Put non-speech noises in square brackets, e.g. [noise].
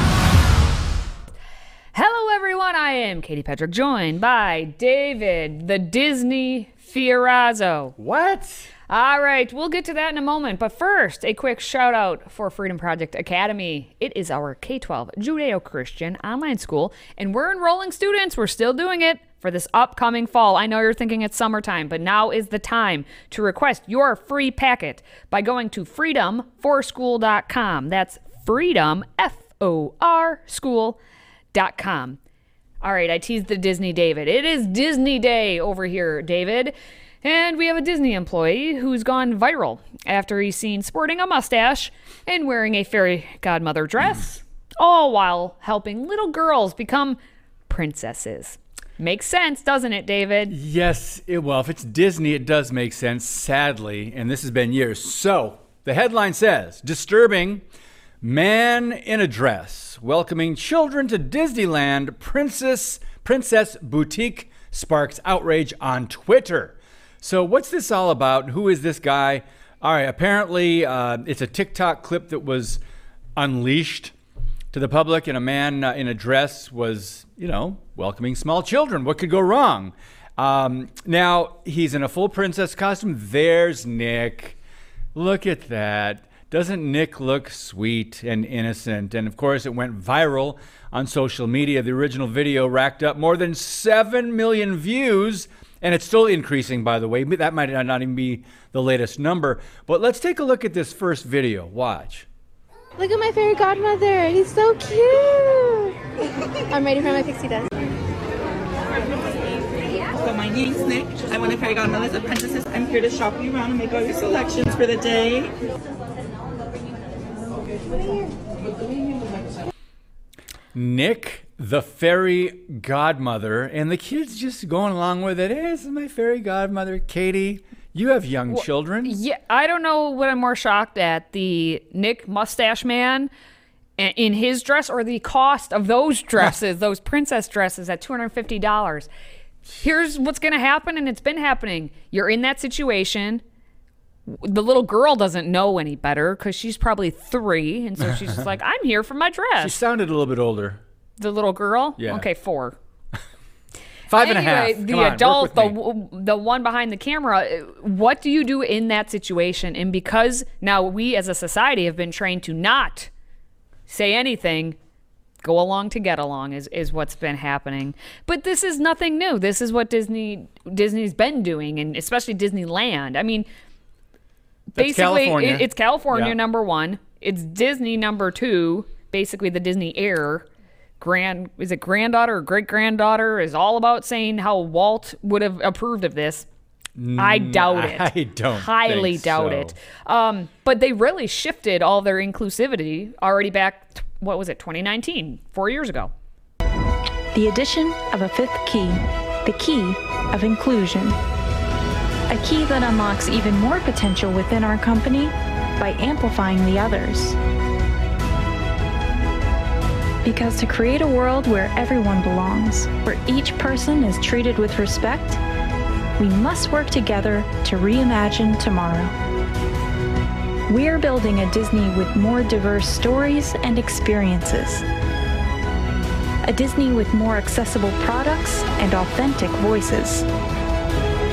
Hello, everyone. I am Katie Patrick, joined by David, the Disney Fiorazo. What? All right, we'll get to that in a moment. But first, a quick shout out for Freedom Project Academy. It is our K 12 Judeo Christian online school, and we're enrolling students. We're still doing it for this upcoming fall. I know you're thinking it's summertime, but now is the time to request your free packet by going to freedomforschool.com. That's freedom, F O R school.com. All right, I teased the Disney David. It is Disney Day over here, David. And we have a Disney employee who's gone viral after he's seen sporting a mustache and wearing a fairy godmother dress, all while helping little girls become princesses. Makes sense, doesn't it, David? Yes, it, well, if it's Disney, it does make sense, sadly, and this has been years. So, the headline says Disturbing Man in a Dress Welcoming Children to Disneyland Princess, Princess Boutique Sparks Outrage on Twitter. So, what's this all about? Who is this guy? All right, apparently, uh, it's a TikTok clip that was unleashed to the public, and a man uh, in a dress was, you know, welcoming small children. What could go wrong? Um, now, he's in a full princess costume. There's Nick. Look at that. Doesn't Nick look sweet and innocent? And of course, it went viral on social media. The original video racked up more than 7 million views and it's still increasing, by the way. That might not even be the latest number. But let's take a look at this first video. Watch. Look at my fairy godmother. He's so cute. I'm ready for my pixie dust. So my name's Nick. I'm one of Fairy Godmother's apprentices. I'm here to shop you around and make all your selections for the day. Nick, the fairy godmother, and the kids just going along with it. Hey, this is my fairy godmother, Katie. You have young children. Yeah, I don't know what I'm more shocked at the Nick Mustache Man in his dress or the cost of those [laughs] dresses, those princess dresses at $250. Here's what's going to happen, and it's been happening. You're in that situation. The little girl doesn't know any better because she's probably three. And so she's just [laughs] like, I'm here for my dress. She sounded a little bit older. The little girl? Yeah. Okay, four. [laughs] Five and a half. anyway, the Come on, adult, the w- the one behind the camera. uh, What do you do in that situation? And because now we as a society have been trained to not say anything, go along to get along is is what's been happening. But this is nothing new. This is what Disney Disney's been doing, and especially Disneyland. I mean, That's basically, California. it- it's California Yeah. number one. It's Disney number two. Basically, the Disney heir, grand is it granddaughter or great granddaughter is all about saying how Walt would have approved of this. I doubt it. Mm, [laughs] I don't highly think doubt so. it. Um, but they really shifted all their inclusivity already back. t- What was it? 2019, four years ago. The addition of a fifth key, the key of inclusion. A key that unlocks even more potential within our company by amplifying the others. Because to create a world where everyone belongs, where each person is treated with respect, we must work together to reimagine tomorrow. We are building a Disney with more diverse stories and experiences a Disney with more accessible products and authentic voices.